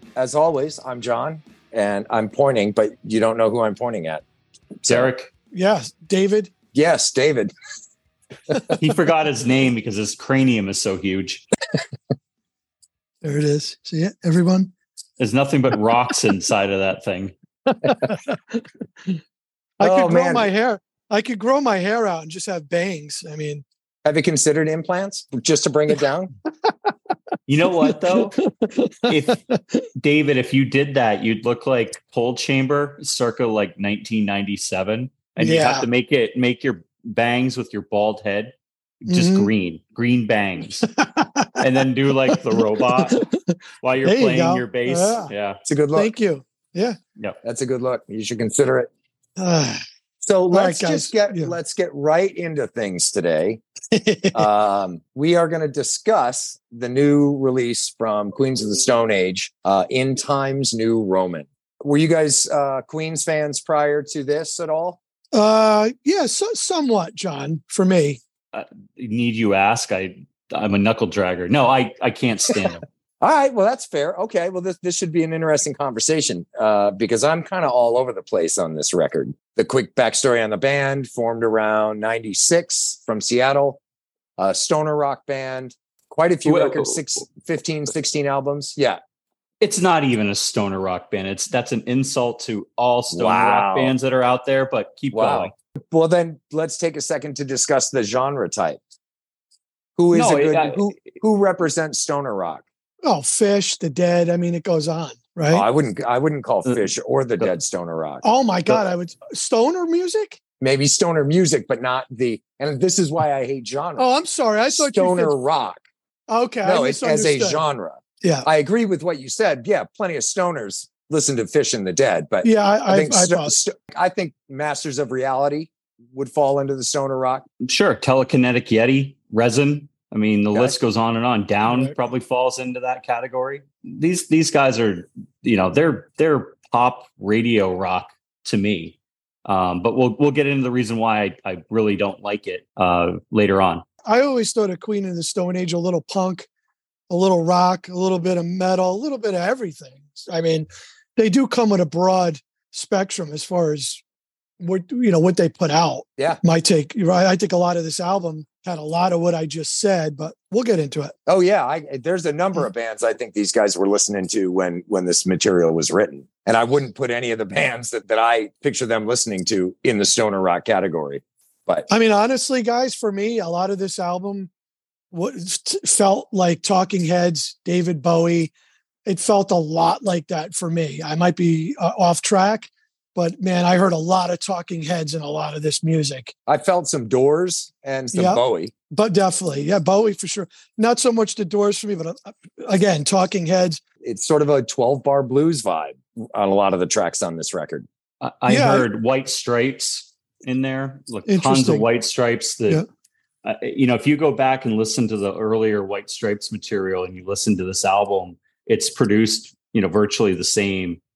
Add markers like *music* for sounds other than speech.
As always, I'm John, and I'm pointing, but you don't know who I'm pointing at. Derek, Yes, David. Yes, David. *laughs* he forgot his name because his cranium is so huge. There it is. See it, everyone. There's nothing but rocks inside of that thing. *laughs* I Oh, could grow man. my hair. I could grow my hair out and just have bangs. I mean, Have you considered implants just to bring it down? You know what though? If *laughs* David, if you did that, you'd look like Pole Chamber circa like 1997, and you have to make it make your bangs with your bald head just Mhm. green, green bangs, and then do like the robot while you're There playing go. your bass. Yeah. yeah. It's a good look. Thank you. Yeah. Yeah. That's a good look. You should consider it. So let's guys. just get Yeah. let's get right into things today. *laughs* um, we are going to discuss the new release from Queens of the Stone Age, uh, In Times New Roman. Were you guys uh, Queens fans prior to this at all? uh, yeah, so, somewhat, John. For me, Need you ask? I I'm a knuckle dragger. No, I I can't stand *laughs* him. All right, well that's fair. Okay, well this this should be an interesting conversation uh, because I'm kind of all over the place on this record. The quick backstory on the band formed around '96 from Seattle, a stoner rock band. Quite a few Wait, records, six, 15, 16 albums. Yeah, It's not even a stoner rock band. It's that's an insult to all stoner Wow. rock bands that are out there. But keep Wow. going. Well, then let's take a second to discuss the genre type. Who is No, a good, I- who who represents stoner rock? Oh, Phish, The Dead. I mean, it goes on, oh, right? Oh, I wouldn't I wouldn't call Phish or the the- Dead stoner rock. oh my God, I would stoner music. Maybe stoner music, but not the. And this is why I hate genre. Oh, I'm sorry. I thought stoner you. rock. Okay, no, I it's as a genre. Yeah, I agree with what you said. Yeah, plenty of stoners listen to Phish and the Dead, but yeah. I, I I, think I, sto- thought- sto- I think Masters of Reality would fall into the stoner rock. Sure, telekinetic yeti, resin. I mean, the list goes on and on. Down Right. probably falls into that category. These these guys are, you know, they're they're pop radio rock to me. Um, but we'll we'll get into the reason why I, I really don't like it uh, later on. I always thought of Queen of the Stone Age a little punk, a little rock, a little bit of metal, a little bit of everything. I mean, they do come with a broad spectrum as far as what you know what they put out. Yeah. My take, right? I think a lot of this album had a lot of what I just said, but we'll get into it. Oh yeah, I, there's a number of bands I think these guys were listening to when when this material was written, and I wouldn't put any of the bands that that I picture them listening to in the stoner rock category. But I mean, honestly, guys, for me, a lot of this album what felt like Talking Heads, David Bowie. It felt a lot like that for me. I might be uh, off track, but man, I heard a lot of Talking Heads and a lot of this music. I felt some Doors and some Yeah. Bowie. But definitely, yeah, Bowie for sure. Not so much the Doors for me, but uh, again, Talking Heads. It's sort of a 12 bar blues vibe on a lot of the tracks on this record. I, I Yeah, heard White Stripes in there, like tons of White Stripes. That Yeah. uh, you know, if you go back and listen to the earlier White Stripes material and you listen to this album, it's produced, you know, virtually the same.